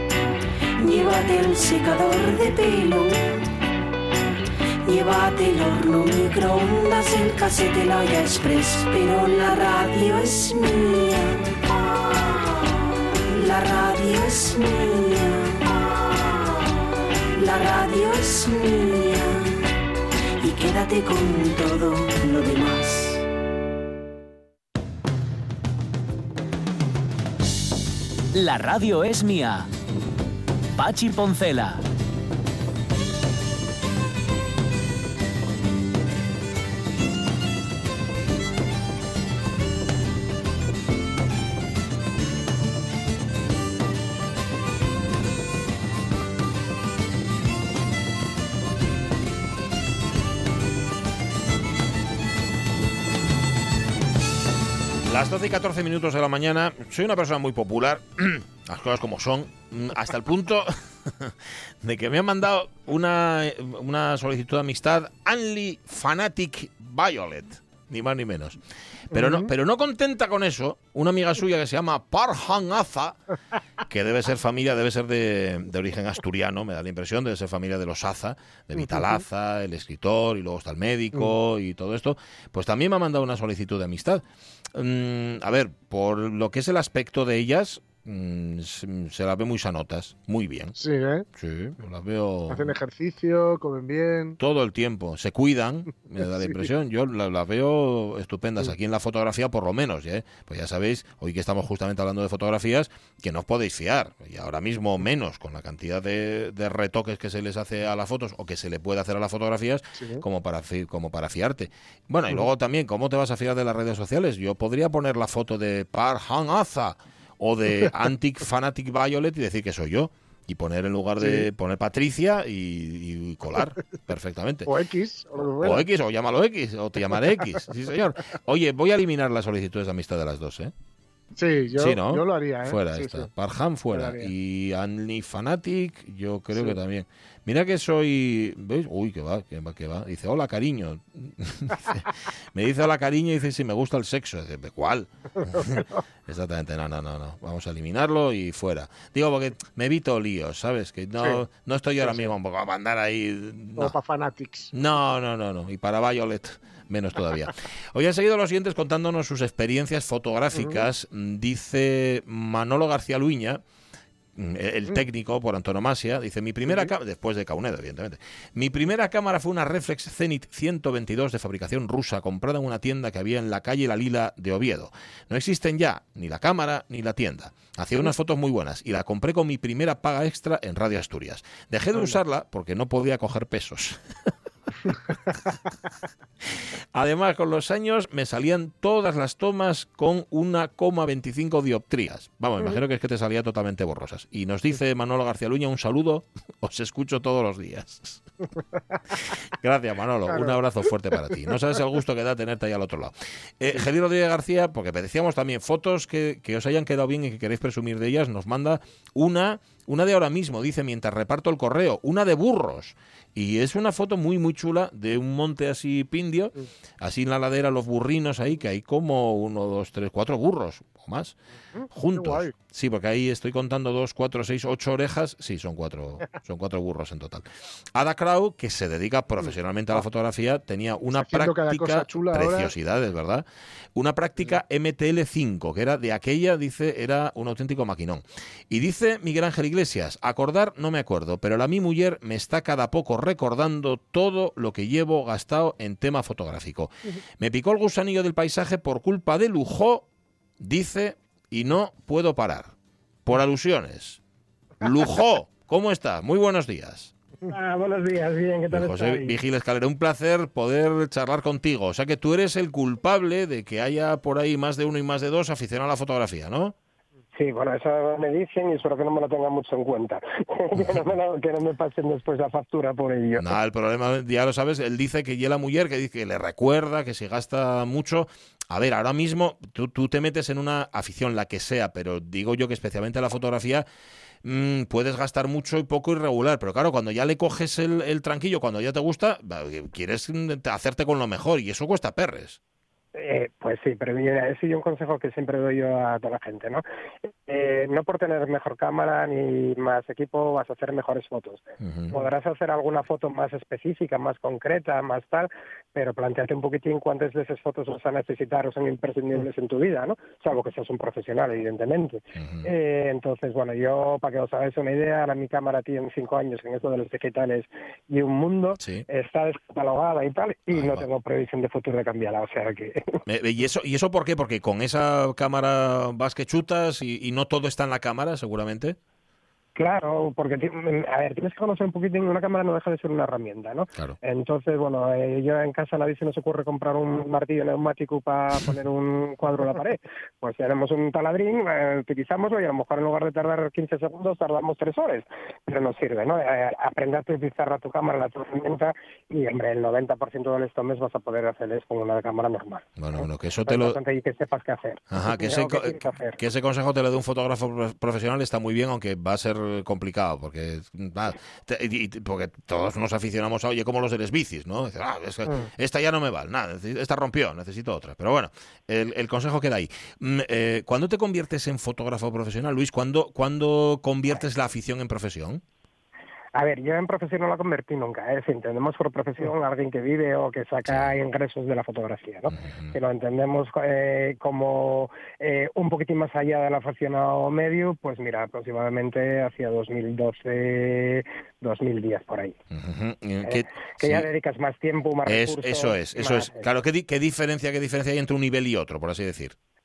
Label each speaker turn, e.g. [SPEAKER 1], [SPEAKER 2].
[SPEAKER 1] Llévate el secador de pelo. Llévate el horno microondas, el casete, la olla express, pero la radio es mía. La radio es mía. La radio es mía. Y quédate con todo lo demás.
[SPEAKER 2] La radio es mía. Pachi Poncela.
[SPEAKER 3] Las 12 y 14 minutos de la mañana. Soy una persona muy popular, las cosas como son, mm, hasta el punto de que me han mandado una, una solicitud de amistad Anli Fanatic Violet, ni más ni menos. Pero, no, pero no contenta con eso, una amiga suya que se llama Parhan Aza, que debe ser familia, debe ser de, de origen asturiano, me da la impresión, debe ser familia de los Aza, de Vitalaza, el escritor, y luego está el médico y todo esto, pues también me ha mandado una solicitud de amistad. Mm, a ver, por lo que es el aspecto de ellas, mm, se, se las ve muy sanotas, muy bien.
[SPEAKER 4] Sí, ¿eh?
[SPEAKER 3] Sí, las veo
[SPEAKER 4] Hacen ejercicio, comen bien.
[SPEAKER 3] todo el tiempo, se cuidan, me da la impresión. Yo la- las veo estupendas aquí en la fotografía, por lo menos. ¿eh? Pues ya sabéis, hoy que estamos justamente hablando de fotografías, que no os podéis fiar. Y ahora mismo menos, con la cantidad de, de retoques que se les hace a las fotos o que se le puede hacer a las fotografías,
[SPEAKER 4] Sí.
[SPEAKER 3] como para, como para fiarte. Bueno, y luego también, ¿cómo te vas a fiar de las redes sociales? Yo podría poner la foto de Parhan Aza o de Antic Fanatic Violet y decir que soy yo. Y poner en lugar de
[SPEAKER 4] Sí.
[SPEAKER 3] poner Patricia y, y colar perfectamente.
[SPEAKER 4] O X, o
[SPEAKER 3] O. X, o llámalo X, o te llamaré X. Sí, señor. Oye, voy a eliminar las solicitudes de amistad de las dos, ¿eh?
[SPEAKER 4] Sí, yo,
[SPEAKER 3] Sí, ¿no?
[SPEAKER 4] yo lo haría, ¿eh?
[SPEAKER 3] Fuera
[SPEAKER 4] Sí,
[SPEAKER 3] esta.
[SPEAKER 4] sí.
[SPEAKER 3] Parham fuera. Y Anli Fanatic, yo creo que también. Mira que soy. ¿Veis? Uy, que va, que va, que va. Dice, hola, cariño. Me dice hola, cariño, y dice, si me gusta el sexo. Dice, ¿de cuál? Exactamente, no, no, no, no. Vamos a eliminarlo y fuera. Digo, porque me evito líos, ¿sabes? Que no, no estoy
[SPEAKER 4] Sí,
[SPEAKER 3] ahora mismo para andar ahí.
[SPEAKER 4] O
[SPEAKER 3] no.
[SPEAKER 4] para Fanatics.
[SPEAKER 3] No, no, no, no. Y para Violet, menos todavía. Hoy han seguido los siguientes contándonos sus experiencias fotográficas. Mm, Dice Manolo García Luña, mm, el técnico por antonomasia, dice, mi primera cámara, después de Caunedo, evidentemente, mi primera cámara fue una Reflex Zenit 122 de fabricación rusa, comprada en una tienda que había en la calle La Lila de Oviedo. No existen ya ni la cámara ni la tienda. Hacía unas fotos muy buenas y la compré con mi primera paga extra en Radio Asturias. Dejé de usarla porque no podía coger pesos. Además, con los años me salían todas las tomas con 1,25 dioptrías. Vamos, me imagino que es que te salía totalmente borrosas. Y nos dice Manolo García Luña, un saludo, os escucho todos los días. Gracias, Manolo. Un abrazo fuerte para ti. No sabes el gusto que da tenerte ahí al otro lado. Eh, Geli Rodríguez García, porque decíamos también fotos que, que os hayan quedado bien y que queréis presumir de ellas, nos manda una, una de ahora mismo, dice, mientras reparto el correo, una de burros. Y es una foto muy, muy chula de un monte así pindio, así en la ladera, los burrinos ahí, que hay como uno, dos, tres, cuatro burros o más, juntos. Sí, porque ahí estoy contando dos, cuatro, seis, ocho orejas. Sí, son cuatro, son cuatro burros en total. Ada Crow, que se dedica profesionalmente a la fotografía, tenía una
[SPEAKER 4] haciendo
[SPEAKER 3] práctica
[SPEAKER 4] ahora.
[SPEAKER 3] preciosidades, ¿verdad? Una práctica MTL5, que era de aquella, dice, era un auténtico maquinón. Y dice Miguel Ángel Iglesias, acordar no me acuerdo, pero la mi mujer me está cada poco recordando todo lo que llevo gastado en tema fotográfico. Me picó el gusanillo del paisaje por culpa de lujo, dice, y no puedo parar. Por alusiones. Lujo, ¿cómo estás? Muy buenos días.
[SPEAKER 5] Ah, buenos días, bien, ¿qué tal
[SPEAKER 3] José
[SPEAKER 5] estáis?
[SPEAKER 3] Vigil Escalera, un placer poder charlar contigo. O sea que tú eres el culpable de que haya por ahí más de uno y más de dos aficionados a la fotografía, ¿no?
[SPEAKER 5] Sí, bueno, eso me dicen y espero que no me lo tengan mucho en cuenta. que, no me lo- que no me pasen después la factura por ello.
[SPEAKER 3] Nada, el problema, ya lo sabes, él dice que y la mujer, que dice que le recuerda, que si gasta mucho. A ver, ahora mismo tú, tú te metes en una afición, la que sea, pero digo yo que especialmente la fotografía mm, puedes gastar mucho y poco irregular, pero claro, cuando ya le coges el, el tranquillo, cuando ya te gusta, quieres mm, hacerte con lo mejor y eso cuesta perres.
[SPEAKER 5] Eh, pues sí, pero mira, ese es un consejo que siempre doy yo a toda la gente, ¿no? Eh, no por tener mejor cámara ni más equipo vas a hacer mejores fotos. Podrás hacer alguna foto más específica, más concreta, más tal, pero planteate un poquitín cuántas de esas fotos vas a necesitar o son imprescindibles en tu vida, ¿no? Salvo que seas un profesional, evidentemente. Eh, entonces, bueno, yo, para que os hagáis una idea, ahora mi cámara tiene cinco años en esto de los digitales y un mundo, está descatalogada y tal, y no tengo previsión de futuro de cambiarla, o sea que...
[SPEAKER 3] ¿Y eso, ¿Y eso por qué? Porque con esa cámara vas que chutas y, y no todo está en la cámara, seguramente.
[SPEAKER 5] Claro, porque a ver, tienes que conocer un poquito, una cámara no deja de ser una herramienta, ¿no?
[SPEAKER 3] Claro.
[SPEAKER 5] Entonces, bueno, eh, yo en casa a nadie se nos ocurre comprar un martillo neumático para poner un cuadro en la pared. Pues tenemos un taladrín, eh, utilizamoslo y a lo mejor en lugar de tardar 15 segundos tardamos 3 horas, pero nos sirve, ¿no? Eh, aprender a utilizar a tu cámara, la tu herramienta y, hombre, el 90% del este mes vas a poder hacerles con una cámara normal.
[SPEAKER 3] Bueno, bueno, que eso te lo...
[SPEAKER 5] Y que sepas qué hacer.
[SPEAKER 3] Ajá, que ese, que ese consejo te lo dé un fotógrafo profesional está muy bien, aunque va a ser complicado, porque, porque todos nos aficionamos a, oye, como los de los bicis, ¿no? Ah, mm. Esta ya no me vale, nada, esta rompió, necesito otra. Pero bueno, el, consejo queda ahí. Mm, eh, ¿Cuándo te conviertes en fotógrafo profesional, Luis? ¿Cuándo, ¿Cuándo conviertes la afición en profesión?
[SPEAKER 5] A ver, yo en profesión no la convertí nunca, ¿eh? si entendemos por profesión a alguien que vive o que saca ingresos de la fotografía, ¿no? Si lo entendemos eh, como eh, un poquitín más allá del aficionado medio, pues mira, aproximadamente hacia 2012, 2010 por ahí.
[SPEAKER 3] que
[SPEAKER 5] ya dedicas más tiempo, más recursos.
[SPEAKER 3] Eso es, eso es. Claro, ¿qué, ¿qué diferencia, ¿qué diferencia hay entre un nivel y otro, por así decir?